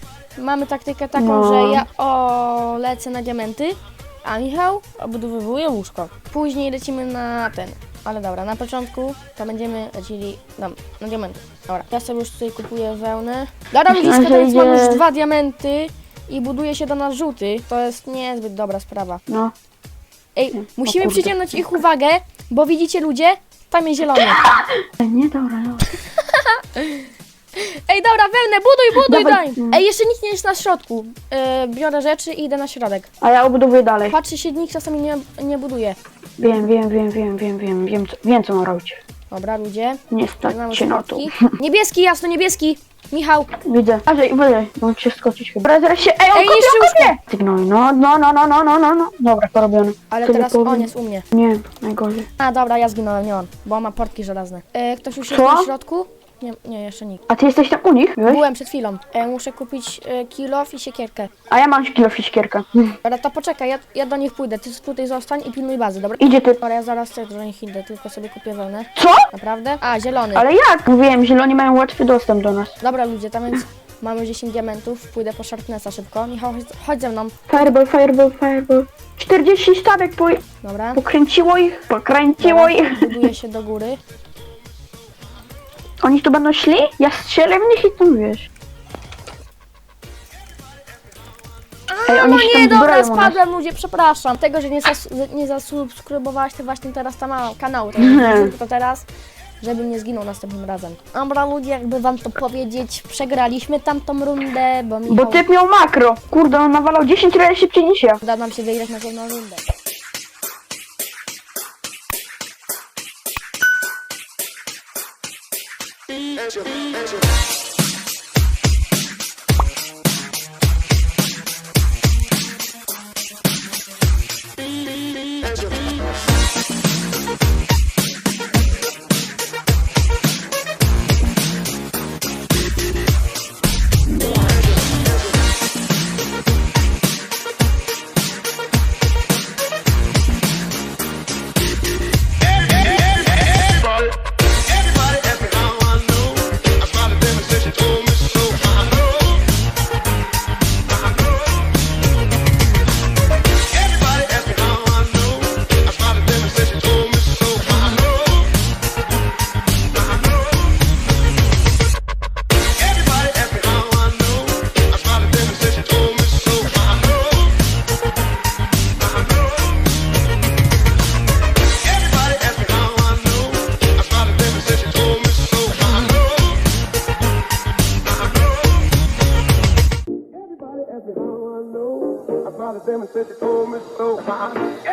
Mamy taktykę taką, No. że ja o lecę na diamenty, a Michał obudowywuje łóżko. Później lecimy na ten. Ale dobra, na początku to będziemy lecili na, na diamenty. Dobra, ja sobie już tutaj kupuję wełnę. Ludziska, że teraz mam już dwa diamenty i buduje się do nas żółty. To jest niezbyt dobra sprawa. No. Ej, musimy kurde. przyciągnąć ich uwagę, bo widzicie ludzie, tam jest zielony. Nie, dobra, no. Ej, dobra, wełnę, buduj, buduj, Dawaj. daj. Ej, jeszcze nikt nie jest na środku. Yy, biorę rzeczy i idę na środek. A ja obudowuję dalej. Patrzcie się, nikt czasami nie, nie buduje. Wiem, wiem, wiem, wiem, wiem, wiem, wiem, co, wiem co mam robić. Dobra, ludzie. Nie stać się na to. Niebieski, jasno, niebieski. Michał, Widzę. Ażej, uważaj, bo się skoczyć chyba. Dobra, zaraz się, ej, on Ej, kopie, on kopie! Sygnał, no, no, no, no, no, no, no, no. Dobra, porobiony. ale Sobie teraz powiem- on jest u mnie. Nie, najgorzej. A, dobra, ja zginąłem, nie on, bo on ma portki żelazne. E, ktoś już jest Co? na środku? Nie, nie, jeszcze nikt. A ty jesteś tam u nich, wiesz? Byłem przed chwilą. E, muszę kupić e, kilof i siekierkę. A ja mam kilo fiszkierka. Dobra, to poczekaj, ja, ja do nich pójdę. Ty tutaj zostań i pilnuj bazy, dobra? Idzie ty. Dobra, ja zaraz też do nich idę, tylko sobie kupię wełnę. Co? Naprawdę? A, zielony. Ale jak? Mówiłem, zieloni mają łatwy dostęp do nas. Dobra ludzie, tam więc mamy 10 diamentów. Pójdę po Sharpnessa szybko. Michał, chodź, chodź ze mną. Fireball, fireball, fireball. 40 stabek po... Dobra. pokręciło ich, pokręciło Dobra, ich. buduję się do góry. Oni tu będą szli? Ja strzelę w nich i tu wiesz. Ej, A, oni no się nie, tam dobra, u nas. spadłem ludzie, przepraszam. Tego, że nie, zas nie zasubskrybowałaś to właśnie teraz tam kanału. To, Nie. zrób to teraz, żebym nie zginął następnym razem. Dobra ludzie, jakby wam to powiedzieć, przegraliśmy tamtą rundę, bo Michał Bo typ miał makro. Kurde, on nawalał 10 razy szybciej niż ja. uda nam się wygrać na jedną rundę. angel, angel.